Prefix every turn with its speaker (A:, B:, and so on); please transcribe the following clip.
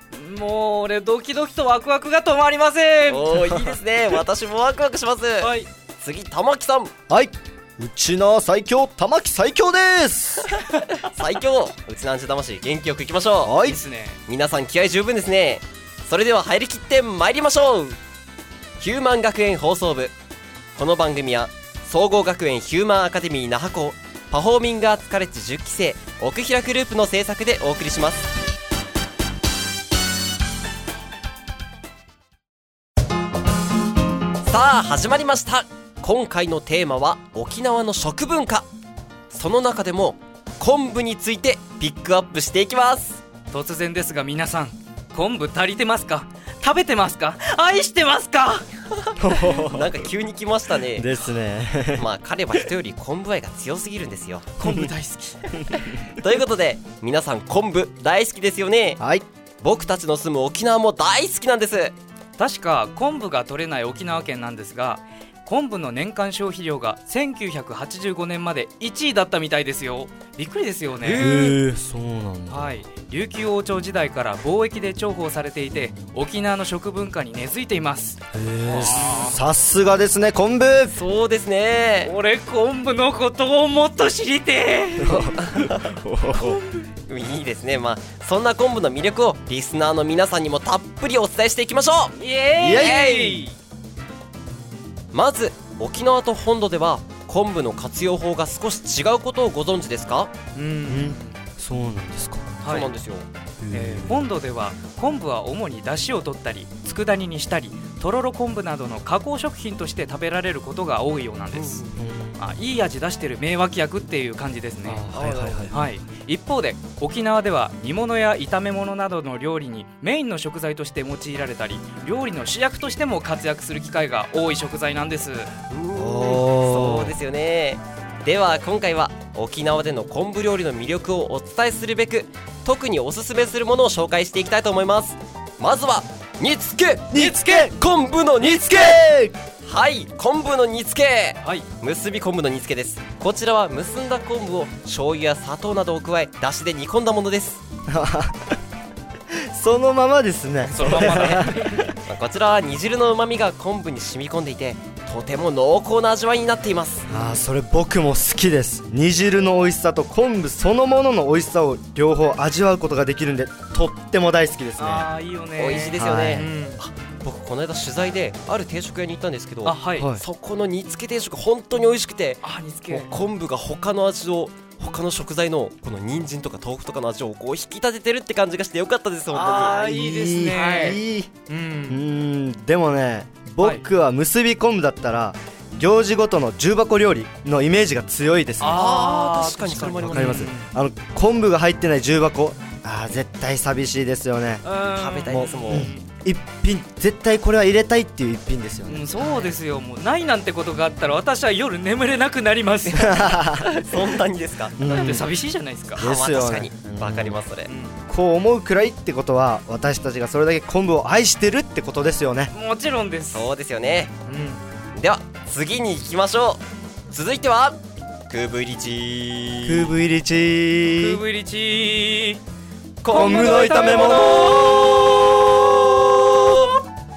A: もう俺ドキドキとワクワクが止まりませ ん
B: おーいいです ね私もワクワクします
A: はい
B: 次玉木さん
C: はいうちな最強玉木最強です
B: 最強うちなんち魂元気よくいきましょ
C: は
A: で
C: い
A: すね
B: う皆さん気合十分ですねそれでは入りきって参りましょうヒューマン学園放送部この番組は総合学園ヒューマンアカデミー那覇校パフォーミングアーツカレッジ10期生奥平グループの制作でお送りしますさあ始まりました今回のテーマは沖縄の食文化その中でも昆布についてピックアップしていきます
A: 突然ですが皆さん昆布足りてますか食べてますか愛してますか
B: なんか急に来ましたね
C: ですね
B: まあ彼は人より昆布愛が強すぎるんですよ
A: 昆布大好き
B: ということで皆さん昆布大好きですよね
C: はい
B: 僕たちの住む沖縄も大好きなんです
A: 確か昆布が取れない沖縄県なんですが昆布の年間消費量が1985年まで1位だったみたいですよびっくりですよね、
C: えー、そうなんだ
A: はい、琉球王朝時代から貿易で重宝されていて沖縄の食文化に根付いています
C: えー、さすがですね昆布
B: そうですね
A: 俺昆布のことをもっと知りて
B: いいですねまあそんな昆布の魅力をリスナーの皆さんにもたっぷりお伝えしていきましょ
A: えイエーイ
B: うまず沖縄と本土では昆布の活用法が少し違うことをご存知ですか、
A: う
C: うんんそうなんですか
B: そう
A: はい
B: なんですよ
A: えー本土では昆布は主に出汁を取ったり佃煮にしたりとろろ昆布などの加工食品として食べられることが多いようなんです、あいい味出してる名脇役っていう感じですね
C: あはいはいはい
A: はい、一方で沖縄では煮物や炒め物などの料理にメインの食材として用いられたり料理の主役としても活躍する機会が多い食材なんです
B: うーん
C: おー
B: そうですよねでは今回は沖縄での昆布料理の魅力をお伝えするべく特におすすめするものを紹介していきたいと思いますまずは煮付け
C: 煮付け
B: 昆布の煮
C: 煮
B: 付け
C: 付け
B: はい昆布の煮付け
A: はい
B: 結び昆布の煮付けですこちらは結んだ昆布を醤油や砂糖などを加えだしで煮込んだものです、
C: そのままですね
A: そのままだ
B: まあこちらは煮汁の旨味が昆布に染み込んでいてとても濃厚な味わいになっています
C: あーそれ僕も好きです煮汁の美味しさと昆布そのものの美味しさを両方味わうことができるんでとっても大好きですねは
A: あーいいよね
B: 美味しいですよね、
C: は
A: う
C: い
A: ん
B: 僕この間取材である定食屋に行ったんですけど
A: あはい、
C: はい
B: そこの煮付け定食本当に美味しくて
A: あ煮つ
B: もう
A: け
B: 昆布が他の味を他の食材のこの人参とか豆腐とかの味をこう引き立ててるって感じがしてよかったです本
A: あ
B: 当
A: ー
B: に
A: いいですね
C: いいううんーんでもね僕は結び昆布だったら行事ごとの重箱料理のイメージが強いですねわ
B: あー
A: ー
B: 確かにそれもあります
C: かります
A: うん
C: あの昆布が入ってない重箱あー絶対寂しいですよね
B: 食べたい
A: い、
B: ですもん
C: 一品絶対これは入れたいっていう一品ですよ
A: う
C: ね
A: ん、そうですよもうないなんてことがあったら私は夜眠れなくなりますだ
B: そんなにですか
C: うん
A: って寂しいじゃないですか、
C: です
B: あま
C: よね
B: あ確かに
C: うん
B: わかりますそれ
C: こう思うくらいってことは私たちがそれだけ昆布を愛してるってことですよね
A: うんもちろんです
B: そうですよね
A: うん
B: では次に行きましょう続いてはくぶりち
C: 空布入りチ
A: 空
C: ー
A: 振りチー
C: 昆布の炒め物